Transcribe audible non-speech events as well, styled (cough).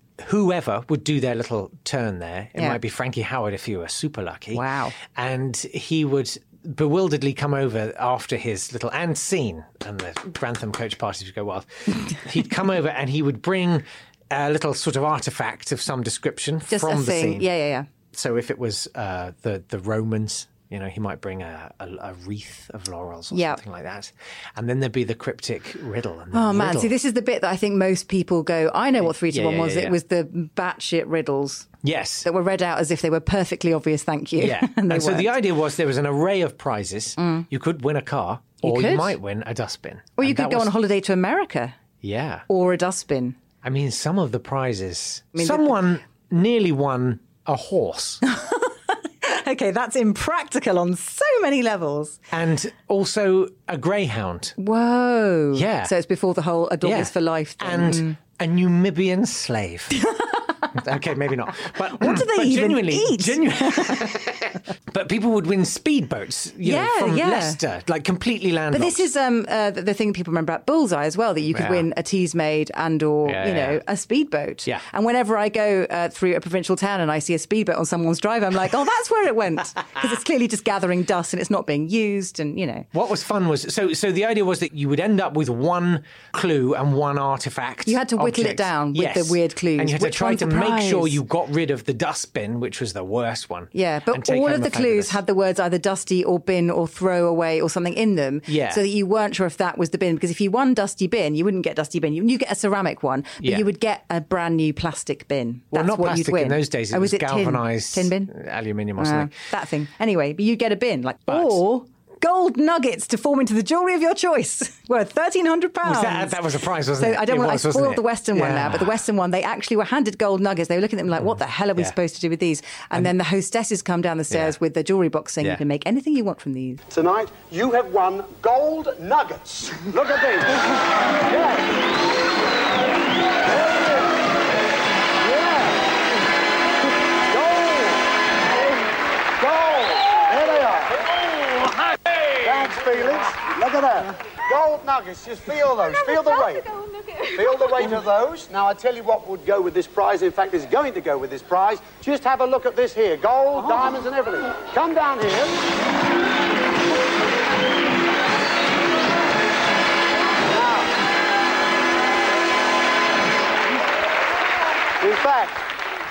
Whoever would do their little turn there. It Yeah. might be Frankie Howard if you were super lucky. Wow. And he would bewilderedly come over after his little and scene and the Grantham coach parties would (laughs) go wild. He'd come over and he would bring. A little sort of artifact of some description Just from a the thing. scene. Yeah, yeah, yeah. So if it was uh, the the Romans, you know, he might bring a, a, a wreath of laurels or Yeah. something like that, and then there'd be the cryptic riddle. And the Oh man, riddle. see, this is the bit that I think most people go, I know what 3 to Yeah, 1 yeah, was. yeah, It yeah. was the batshit riddles (laughs) yes. that were read out as if they were perfectly obvious, thank you. (laughs) Yeah, and and, they so the weren't. idea was there was an array of prizes. You could win a car, You or you could. might win a dustbin, Or you And could that go was- on holiday to America Yeah, or a (laughs) dustbin. I mean, some of the prizes. mean, the- someone nearly won a horse, (laughs) Okay, that's impractical on so many levels. and also a greyhound. Whoa. Yeah. So it's before the whole a dog Yeah. is for life thing. Mm. and a (laughs) Numidian slave. okay, maybe not. But What do they but even (laughs) genuinely, eat? genu- but people would win speedboats, you know, Yeah, from yeah. Leicester, like completely landlocked. But this is um, uh, the the thing people remember about Bullseye as well, that you could Yeah. win a teas made and or, Yeah, you yeah, know, yeah. a speedboat. Yeah. And whenever I go uh, through a provincial town and I see a speedboat on someone's drive, I'm like, oh, that's where it went. (laughs) Because it's clearly just gathering dust and it's not being used and, you know. What was fun was so so the idea was that you would end up with one clue and one artifact. You had to whittle it object. down with the weird clues. and you had Which to try one's to the make sure prize? you got rid of the dustbin, which was the worst one. Yeah, and but take all home of a the clues fabulous- had the words either dusty or bin or throw away or something in them. Yeah. So that you weren't sure if that was the bin. Because if you won dusty bin, you wouldn't get dusty bin. You, you get a ceramic one, but Yeah. you would get a brand new plastic bin. well, That's not what plastic you'd win. in those days. It Oh, was, tin? galvanized Tin, bin? aluminium or Uh, something. that thing. Anyway, but you get a bin. like But- Or gold nuggets to form into the jewellery of your choice (laughs) worth £1,300. Was that, that was a prize, So wasn't it? I don't It want. was, I wasn't spoiled it? the Western one Yeah. now, but the Western one they actually were handed gold nuggets. They were looking at them like, "What the hell are we Yeah. supposed to do with these?" And, then the hostesses come down the stairs Yeah. with their jewelry box saying, Yeah. "You can make anything you want from these." Tonight, you have won gold nuggets. Look at (laughs) these. yeah. Thanks, Felix. Look at that. Gold nuggets. Just feel those. Feel the weight. Feel the weight of those. Now, I tell you what would go with this prize. In fact, is going to go with this prize. Just have a look at this here gold, diamonds, and everything. Come down here. In fact,